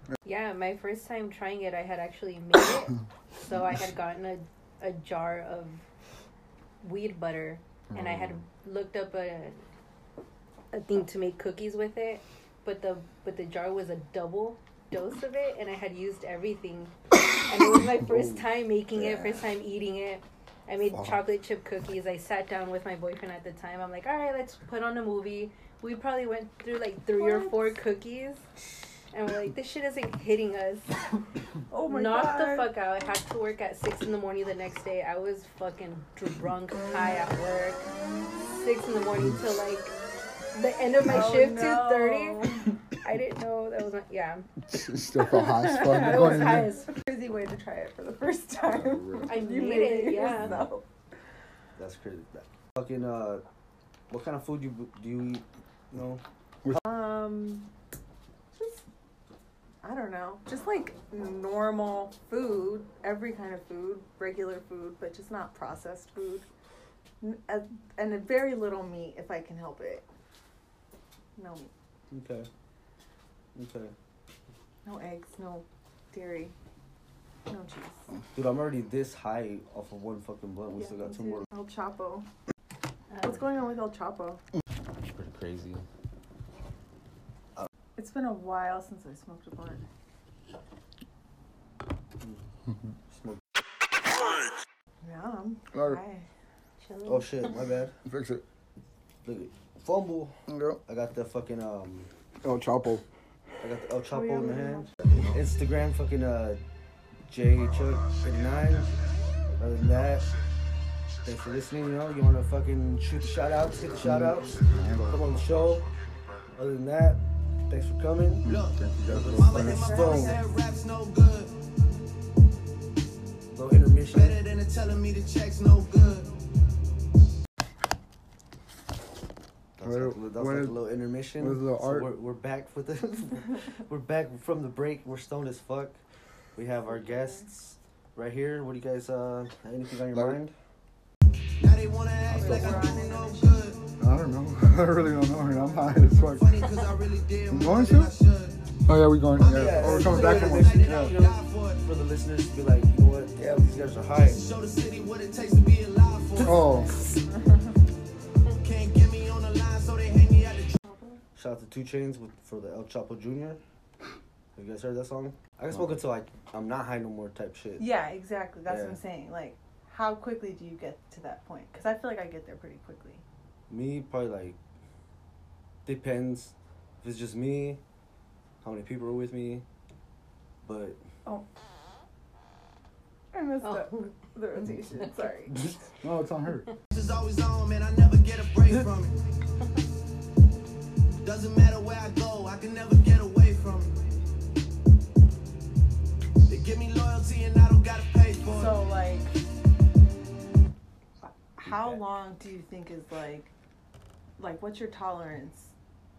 Yeah, my first time trying it, I had actually made it. so I had gotten a, a jar of weed butter and I had looked up a a thing to make cookies with it, but the but the jar was a double dose of it, and I had used everything, and it was my first time making it, first time eating it. I made Fuck. chocolate chip cookies. I sat down with my boyfriend at the time. I'm like, all right, let's put on a movie. We probably went through like three or What? four cookies, and we're like, this shit isn't hitting us. Oh my Knocked god. the fuck out. I had to work at six in the morning the next day. I was fucking drunk, high at work. Six in the morning till like the end of my Oh, shift, two no. thirty. I didn't know that was my yeah. Still feel high as fuck. I Going was in high there. as Crazy way to try it for the first time. real. I You made made it it. Yeah. yourself. That's crazy. Fucking uh, what kind of food you do you eat? You know, Um, just I don't know, just like normal food, every kind of food, regular food, but just not processed food, N- a- and a very little meat if I can help it. No meat, okay, okay. no eggs, no dairy, no cheese. Dude, I'm already this high off of one fucking blunt. We still got two more. El Chapo. What's going on with El Chapo? It's pretty crazy. It's been a while since I smoked a blunt. Smoke. Yeah, I'm Alright, high. Chilling. Oh shit, my bad. fix it. Look, it. fumble. Go. Oh, I got the fucking um, El Chapo. I got the El Chapo Oh, yeah, in the we hand. Instagram fucking uh, J Chuck 89. Other than that, thanks for listening. You know, you wanna fucking shoot the shout outs, hit the shout outs, come on the show. Other than that, thanks for coming. Mama Fucking hit my phone stone. said rap's no good. No intermission. Better than her telling me the check's no good. That's like, a Where- little- that's where like is- a little intermission. where's the So art? We're, we're back with the, we're back from the break. We're stoned as fuck. We have our guests right here. What do you guys? Uh, anything on your Larry? mind? Now they wanna act like I do no good. I don't know. I really don't know. and I'm high as fuck. Funny cause I really did You more going than I to? should. Oh yeah, we going. Yeah. Oh, we're it's coming like back an from Night one. it intermission, out, you know, die for it. For the listeners to be like, you know what? Yeah, these guys are high. Show the city what it takes to be alive for it. Oh, Can't get me on the line so they hang me out the tree. Shout out to Two Chains with, for the El Chapo Jr. Have you guys heard that song? I can smoke until I I'm not high no more type shit. Yeah, exactly. That's Yeah. what I'm saying. Like, how quickly do you get to that point? Because I feel like I get there pretty quickly. Me probably like depends if it's just me, how many people are with me, but I messed up Oh. the rotation. Sorry. no, it's on her. This is always on, man. I never get a break from it. Doesn't matter where I go, I can never get away from it. They give me loyalty and I don't gotta pay for it. So like, how long do you think is like, like what's your tolerance?